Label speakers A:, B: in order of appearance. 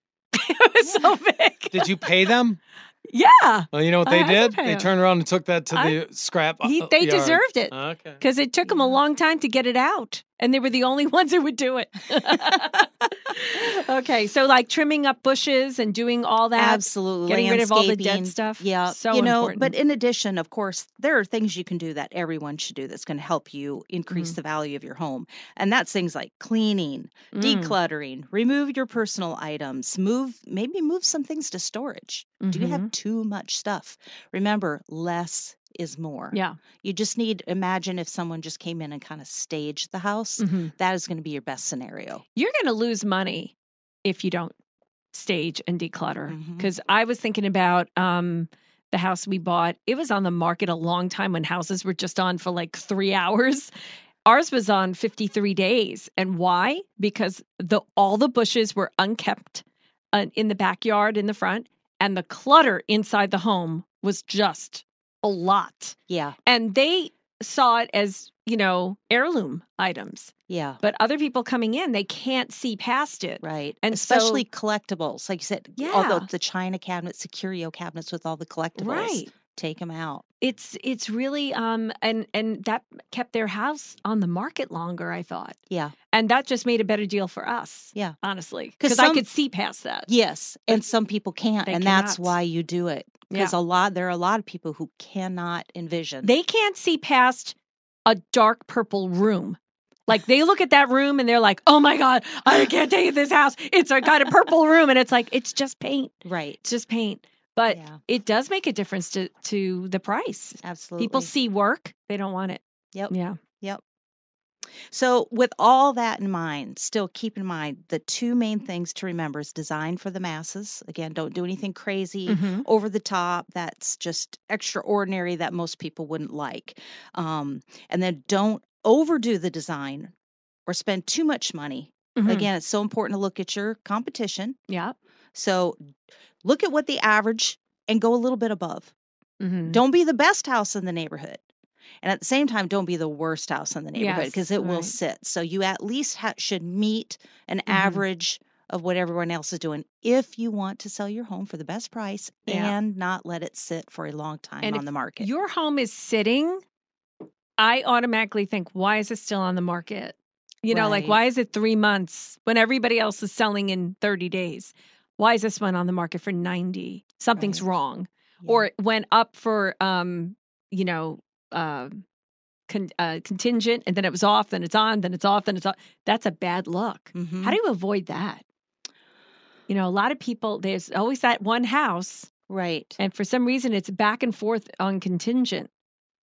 A: it was so big.
B: Did you pay them?
A: Yeah,
B: Well, you know what
A: I
B: they
A: had to
B: did?
A: pay
B: They
A: them.
B: turned around and took that to
A: I-
B: the scrap.
A: he,
B: uh,
A: they
B: yard.
A: deserved it
B: Okay.
A: because it took them a
C: Yeah.
A: long time to get it out, and they were the only ones who would do it. okay, so like trimming up bushes and doing all that.
C: Absolutely,
A: getting rid of all the dead
C: landscaping.
A: stuff,
C: Yeah,
A: so
C: you know. But
A: important.
C: in addition, of course, there are things you can do that everyone should do that's going to help you increase
A: Mhm.
C: the value of your home, and that's things like cleaning,
A: Mm,
C: decluttering, remove your personal items, move maybe move some things to storage. Do you
A: mhm.
C: have too much stuff? Remember, less is more.
A: Yeah.
C: You just need imagine if someone just came in and kind of staged the house.
A: mhm.
C: That is going to be your best scenario.
A: You're going to lose money if you don't stage and declutter
C: Mhm.
A: because I was thinking about um, the house we bought. It was on the market a long time when houses were just on for like three hours. Ours was on 53 days. And why? Because the all the bushes were unkept uh, in the backyard, in the front, and the clutter inside the home was just a lot.
C: Yeah.
A: And they saw it as, you know, heirloom items.
C: Yeah.
A: But other people coming in, they can't see past it.
C: Right.
A: And so-
C: especially collectibles. Like you said, all the,
A: Yeah.
C: the China cabinets, the curio cabinets with all the collectibles.
A: Right.
C: Take them out.
A: It's it's really um and and that kept their house on the market longer, I thought.
C: Yeah.
A: And that just made a better deal for us.
C: Yeah.
A: Honestly.
C: 'Cause
A: Because I
C: some-
A: could see past that.
C: Yes. And some people can't.
A: They
C: And that's
A: cannot.
C: why you do it. Because a lot, there are a lot of people who cannot envision.
A: They can't see past a dark purple room. Like they look at that room and they're like, "Oh my god, I can't take this house. It's a kind of purple room." And it's like, "It's just paint.
C: right.
A: It's just paint." But
C: yeah.
A: it does make a difference to to the price.
C: Absolutely.
A: People see work, they don't want it.
C: Yep.
A: Yeah.
C: So, with all that in mind, still keep in mind the two main things to remember is design for the masses. Again, don't do anything crazy, over the top, that's just extraordinary that most people wouldn't like. Um, and then don't overdo the design or spend too much money.
A: Mhm.
C: Again, it's so important to look at your competition.
A: Yeah.
C: So, look at what the average and go a little bit above.
A: Mhm.
C: Don't be the best house in the neighborhood. And at the same time, don't be the worst house in the neighborhood
A: Yes,
C: because it will
A: right.
C: sit. So you at least ha- should meet an
A: Mhm.
C: average of what everyone else is doing if you want to sell your home for the best price
A: Yeah.
C: and not let it sit for a long time
A: And
C: on
A: if
C: the market.
A: Your home is sitting. I automatically think, why is it still on the market? You know, like
C: Right.
A: why is it three months when everybody else is selling in 30 days? Why is this one on the market for 90? Something's
C: Right.
A: wrong.
C: Yeah.
A: Or it went up for um, you know, uh, con- uh, contingent and then it was off, then it's on, then it's off, then it's off. That's a bad look.
C: Mhm.
A: How do you avoid that? You know, a lot of people, there's always that one house
C: right.
A: and for some reason, it's back and forth on contingent.